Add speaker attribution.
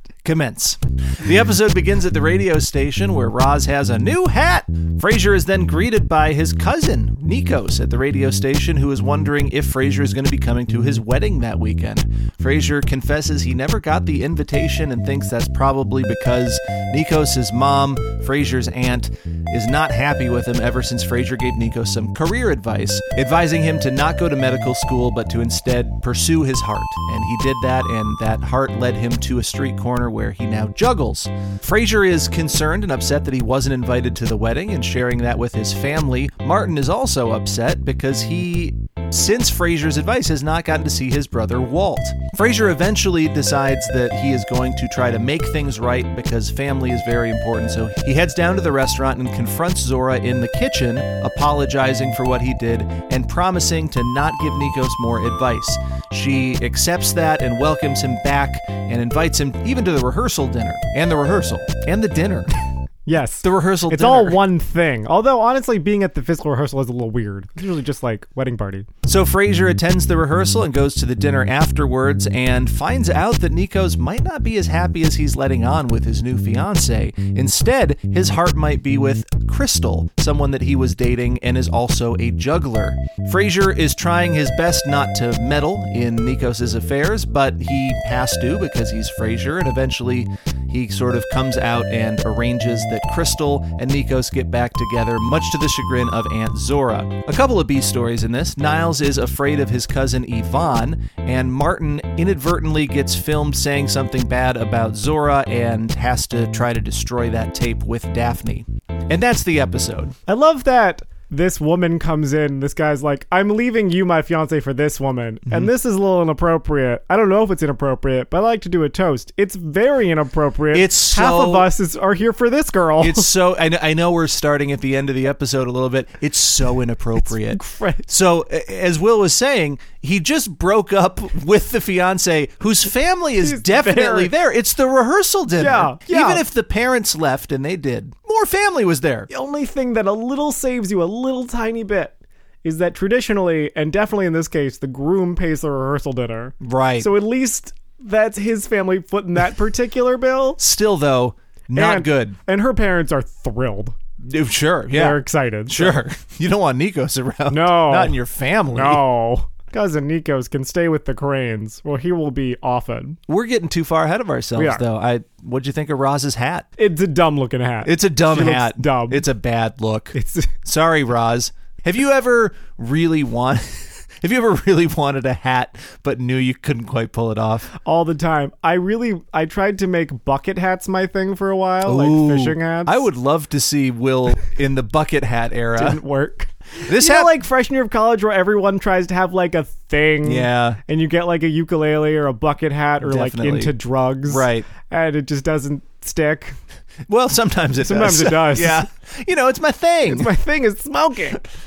Speaker 1: commence. The episode begins at the radio station where Roz has a new hat. Frasier is then greeted by his cousin, Nikos, at the radio station, who is wondering if Frasier is going to be coming to his wedding that weekend. Frasier confesses he never got the invitation and thinks that's probably because Nikos' mom, Frasier's aunt, is not happy with him ever since Frasier gave Nikos some career advice, advising him to not go to medical school but to instead pursue his heart. And he did that, and that heart led him to a street corner where he now juggles. Frasier is concerned and upset that he wasn't invited to the wedding and sharing that with his family. Martin is also upset because he since Frasier's advice has not gotten to see his brother Walt. Frasier eventually decides that he is going to try to make things right because family is very important, so he heads down to the restaurant and confronts Zora in the kitchen, apologizing for what he did and promising to not give Nikos more advice. She accepts that and welcomes him back and invites him even to the rehearsal dinner. And the rehearsal. And the dinner.
Speaker 2: Yes.
Speaker 1: The rehearsal
Speaker 2: it's
Speaker 1: dinner.
Speaker 2: all one thing. Although, honestly, being at the physical rehearsal is a little weird. It's usually just like wedding party.
Speaker 1: So Frasier attends the rehearsal and goes to the dinner afterwards and finds out that Nikos might not be as happy as he's letting on with his new fiance. Instead, his heart might be with Crystal, someone that he was dating and is also a juggler. Frasier is trying his best not to meddle in Nikos' affairs, but he has to because he's Frasier and eventually he sort of comes out and arranges that Crystal and Nikos get back together, much to the chagrin of Aunt Zora. A couple of B stories in this Niles is afraid of his cousin Yvonne, and Martin inadvertently gets filmed saying something bad about Zora and has to try to destroy that tape with Daphne. And that's the episode.
Speaker 2: I love that this woman comes in. This guy's like, I'm leaving you, my fiance, for this woman.
Speaker 1: Mm-hmm.
Speaker 2: And this is a little inappropriate. I don't know if it's inappropriate, but I like to do a toast. It's very inappropriate.
Speaker 1: It's
Speaker 2: half
Speaker 1: so-
Speaker 2: of us is, are here for this girl.
Speaker 1: It's so, I know, I know we're starting at the end of the episode a little bit. It's so inappropriate.
Speaker 2: Right.
Speaker 1: So, a- as Will was saying, he just broke up with the fiance whose family is
Speaker 2: He's
Speaker 1: definitely there. It's the rehearsal dinner.
Speaker 2: Yeah, yeah.
Speaker 1: Even if the parents left, and they did, more family was there.
Speaker 2: the only thing that a little saves you a little tiny bit is that traditionally, and definitely in this case, the groom pays the rehearsal dinner.
Speaker 1: Right.
Speaker 2: So at least that's his family footing that particular bill.
Speaker 1: Still, though, not
Speaker 2: And-
Speaker 1: good.
Speaker 2: And her parents are thrilled.
Speaker 1: Dude, Sure. Yeah.
Speaker 2: They're excited.
Speaker 1: Sure. You don't want Nikos around.
Speaker 2: No.
Speaker 1: Not in your family.
Speaker 2: No. Cousin Nikos can stay with the cranes. Well, he will be often.
Speaker 1: We're getting too far ahead of ourselves,
Speaker 2: We are.
Speaker 1: though. I. What'd you think of Roz's hat?
Speaker 2: It's a dumb looking hat.
Speaker 1: It's a dumb
Speaker 2: She looks
Speaker 1: hat.
Speaker 2: dumb.
Speaker 1: It's a bad look.
Speaker 2: It's-
Speaker 1: Sorry, Roz. Have you ever really want? Have you ever really wanted a hat but knew you couldn't quite pull it off?
Speaker 2: all the time. I really I tried to make bucket hats my thing for a while,
Speaker 1: Ooh.
Speaker 2: like fishing hats.
Speaker 1: I would love to see Will in the bucket hat era.
Speaker 2: didn't work.
Speaker 1: This
Speaker 2: you know,
Speaker 1: hap-
Speaker 2: like freshman year of college, where everyone tries to have like a thing,
Speaker 1: Yeah.
Speaker 2: and you get like a ukulele or a bucket hat or like
Speaker 1: Definitely.
Speaker 2: into drugs,
Speaker 1: Right.
Speaker 2: And it just doesn't stick.
Speaker 1: Well, sometimes it
Speaker 2: Sometimes
Speaker 1: does.
Speaker 2: it does.
Speaker 1: yeah. You know, it's my thing.
Speaker 2: My thing is smoking.